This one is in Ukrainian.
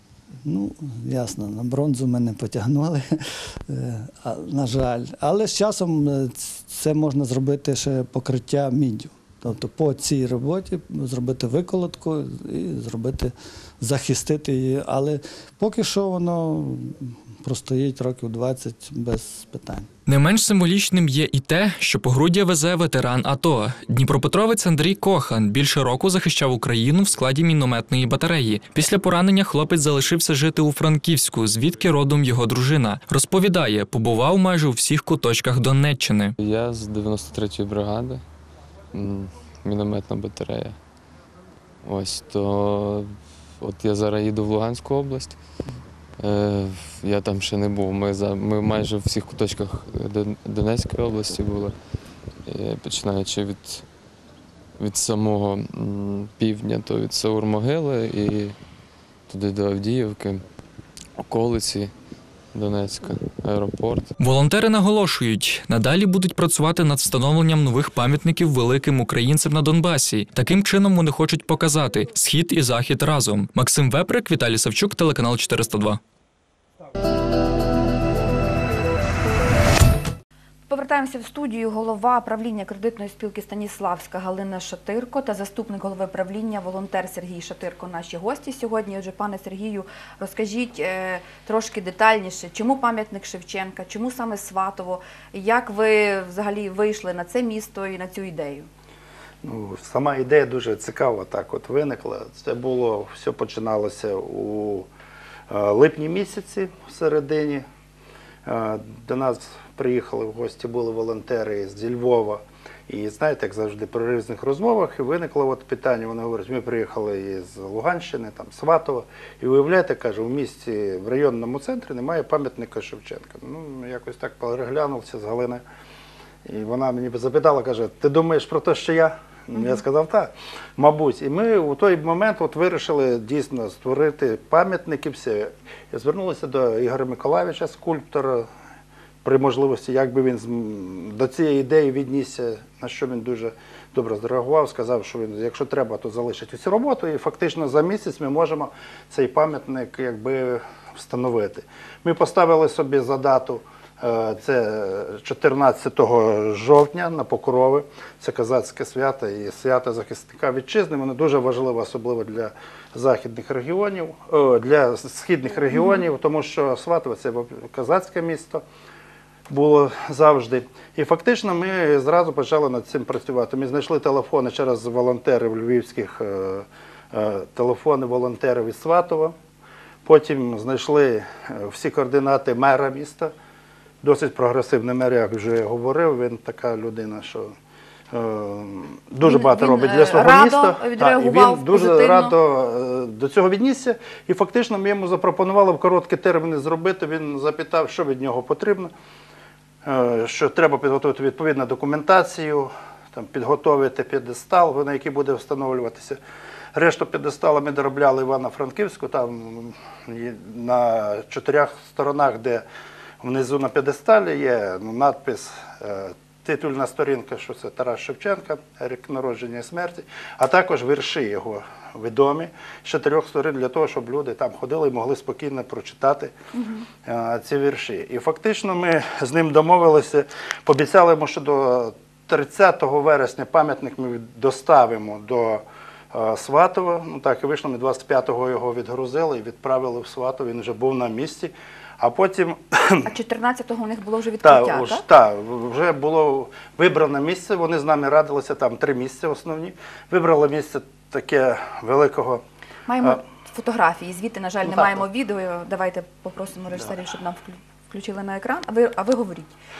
Ну, ясно, на бронзу ми не потягнули, е, на жаль. Але з часом е, це можна зробити ще покриття міддю. Тобто по цій роботі зробити виколотку і зробити, захистити її. Але поки що воно простоїть років 20 без питань. Не менш символічним є і те, що погруддя везе ветеран АТО. Дніпропетровець Андрій Кохан більше року захищав Україну в складі мінометної батареї. Після поранення хлопець залишився жити у Франківську, звідки родом його дружина. Розповідає, побував майже у всіх куточках Донеччини. Я з 93-ї бригади, мінометна батарея. Ось то от я зараз їду в Луганську область. Е, я там ще не був. Ми, за, ми майже в всіх куточках Донецької області були, Е, починаючи від, від самого півдня, то від Саур-Могили і туди до Авдіївки, околиці Донецька, аеропорт. Волонтери наголошують, надалі будуть працювати над встановленням нових пам'ятників великим українцям на Донбасі. Таким чином вони хочуть показати схід і захід разом. Максим Веприк, Віталій Савчук, телеканал 402. Повертаємося в студію. Голова правління кредитної спілки Станіславська Галина Шатирко та заступник голови правління волонтер Сергій Шатирко. Наші гості сьогодні. Отже, пане Сергію, розкажіть е, трошки детальніше, чому пам'ятник Шевченка, чому саме Сватово, як ви взагалі вийшли на це місто і на цю ідею? Ну, сама ідея дуже цікава так от виникла. Це було, все починалося у е, липні місяці, в середині. Е, До нас приїхали в гості, були волонтери зі Львова. І знаєте, як завжди, при різних розмовах і виникло от питання. Вони говорять, ми приїхали із Луганщини, там Сватова, і виявляєте, каже, в місті в районному центрі немає пам'ятника Шевченка. Ну, якось так переглянувся з Галиною. І вона мені запитала, каже, ти думаєш про те, що я? Я сказав, так, мабуть. І ми у той момент от вирішили дійсно створити пам'ятник і все. Я звернулася до Ігоря Миколаївича, скульптора, при можливості, як би він до цієї ідеї віднісся, на що він дуже добре зреагував, сказав, що він, якщо треба, то залишить цю роботу. І фактично за місяць ми можемо цей пам'ятник якби встановити. Ми поставили собі за дату. Е, Це 14 жовтня на Покрови. Це козацьке свято і свято захисника вітчизни. Воно дуже важливе, особливо для західних регіонів, для східних регіонів, тому що Сватове це козацьке місто було завжди. І фактично ми зразу почали над цим працювати. Ми знайшли телефони через волонтерів львівських, е, е, телефони волонтерів із Сватова. Потім знайшли е, всі координати мера міста. Досить прогресивний мер, як вже говорив. Він така людина, що е, дуже Він- багато він, робить е, для свого радо міста. відреагував і він дуже позитивно. радо е, до цього віднісся. І фактично ми йому запропонували в короткі терміни зробити. Він запитав, що від нього потрібно, е, що треба підготувати відповідну документацію. там, підготовити п'єдестал, на який буде встановлюватися. Решту п'єдестала ми доробляли Івано-Франківську, там на чотирьох сторонах, де внизу на п'єдесталі є ну, надпис. е, Титульна сторінка, що це Тарас Шевченка, рік народження і смерті, а також вірші його відомі з чотирьох сторін для того, щоб люди там ходили і могли спокійно прочитати е, ці вірші. І фактично ми з ним домовилися, пообіцяли йому, що до 30 вересня пам'ятник ми доставимо до е, Сватова. Ну так і вийшло, ми 25-го його відгрузили і відправили в Сватов. Він вже був на місці. А потім А 14-го у них було вже відкриття, та, так? уж, вже було вибрано місце, вони з нами радилися, там три місця основні. Вибрали місце таке великого. Маємо А. фотографії, звідти, на жаль, Ну, не так. маємо відео. Давайте попросимо режисерів, щоб нам вклю- включили на екран. А ви, а ви говоріть.